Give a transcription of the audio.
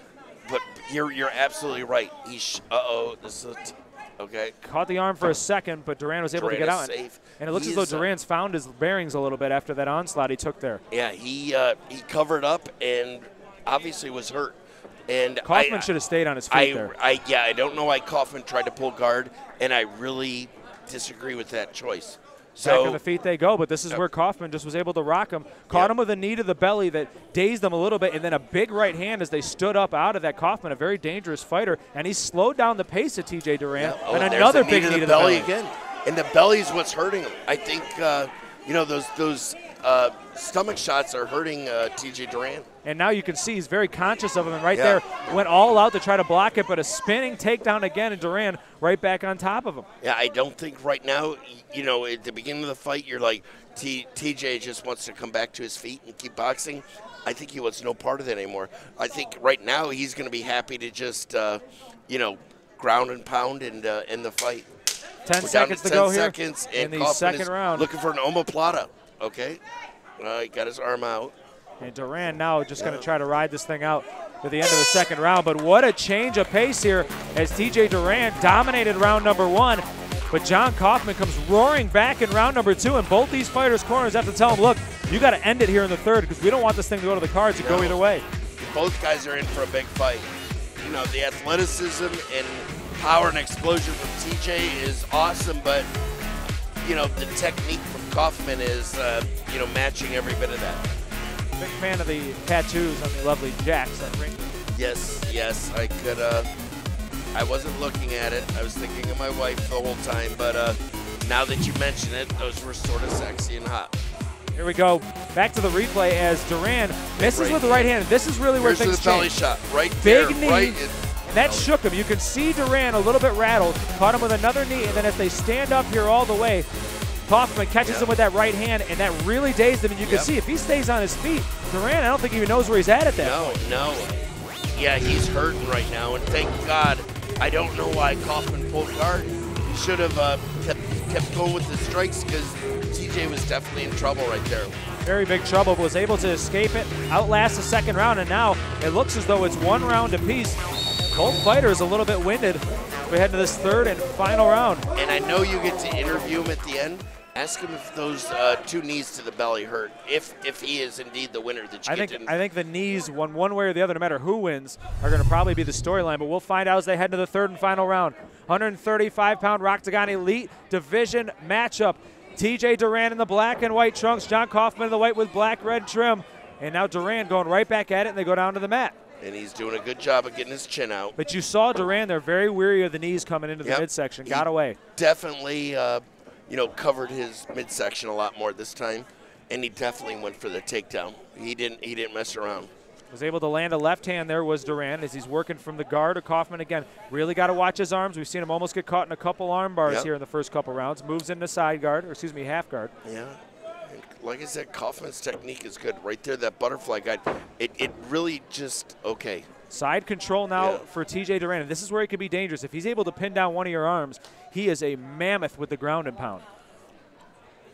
But you're you're absolutely right. He's uh oh, this is. T- Okay. Caught the arm for a second, but Duran was able Duran to get out. Safe. And it looks he as though uh, Duran's found his bearings a little bit after that onslaught he took there. Yeah, he uh, he covered up and obviously was hurt. And Coffman I, should have stayed on his feet I, there. I, yeah, I don't know why Coffman tried to pull guard, and I really disagree with that choice. So Back on the feet they go, but this is where Coffman just was able to rock him. Caught Yep. him with a knee to the belly that dazed him a little bit, and then a big right hand as they stood up out of that. Coffman, a very dangerous fighter, and he slowed down the pace of TJ Duran. Yeah. Oh, and another the big knee to knee the to the belly belly. again, and the belly is what's hurting him. I think uh, you know those those uh, stomach shots are hurting uh, T.J. Duran. And now you can see he's very conscious of him, and right Yeah. there went all out to try to block it, but a spinning takedown again, and Duran right back on top of him. Yeah, I don't think right now, you know, at the beginning of the fight, you're like, TJ just wants to come back to his feet and keep boxing. I think he wants no part of that anymore. I think right now he's going to be happy to just, uh, you know, ground and pound and uh, end the fight. Ten We're seconds to, to 10 go here seconds, and in the Coffman second round. Looking for an omoplata. Okay. Uh, he got his arm out. And Duran now just going to try to ride this thing out to the end of the second round. But what a change of pace here as TJ Duran dominated round number one. But John Coffman comes roaring back in round number two, and both these fighters' corners have to tell him, look, you got to end it here in the third because we don't want this thing to go to the cards and go either way. Both guys are in for a big fight. You know, the athleticism and power and explosion from TJ is awesome, but, you know, the technique from Coffman is, uh, you know, matching every bit of that. Big fan of the tattoos on the lovely Jacks on ring. Yes, yes, I could. Uh, I wasn't looking at it. I was thinking of my wife the whole time. But uh, now that you mention it, those were sort of sexy and hot. Here we go. Back to the replay as Duran misses right with the right hand. This is really where Here's things the belly change. shot right Big there, knee. right. And that shook him. You can see Duran a little bit rattled. Caught him with another knee, and then as they stand up here all the way, Coffman catches Yep. him with that right hand, and that really dazed him. And you can Yep. see if he stays on his feet, Duran, I don't think he even knows where he's at at that. No, no. Yeah, he's hurting right now, and thank God. I don't know why Coffman pulled guard. He should have uh, kept kept going with the strikes because TJ was definitely in trouble right there. Very big trouble, but was able to escape it, outlast the second round, and now it looks as though it's one round apiece. Both fighters a little bit winded. We head to this third and final round. And I know you get to interview him at the end. Ask him if those uh, two knees to the belly hurt. If if he is indeed the winner that you I think. I think the knees, one one way or the other, no matter who wins, are going to probably be the storyline. But we'll find out as they head to the third and final round. 135-pound Rocktagon Elite Division matchup. TJ Duran in the black and white trunks, John Coffman in the white with black red trim, and now Duran going right back at it, and they go down to the mat. And he's doing a good job of getting his chin out. But you saw Duran; they're very weary of the knees coming into the Yep. midsection. He Got away. Definitely, uh, you know, covered his midsection a lot more this time, and he definitely went for the takedown. He didn't. He didn't mess around. Was able to land a left hand there was Duran as he's working from the guard to Coffman again. Really got to watch his arms. We've seen him almost get caught in a couple arm bars Yep. here in the first couple rounds. Moves into side guard, or excuse me, half guard. Yeah. Like I said, Coffman's technique is good. Right there, that butterfly guide. It, it really just okay. Side control now Yeah. for TJ Duran. This is where he could be dangerous. If he's able to pin down one of your arms, he is a mammoth with the ground and pound.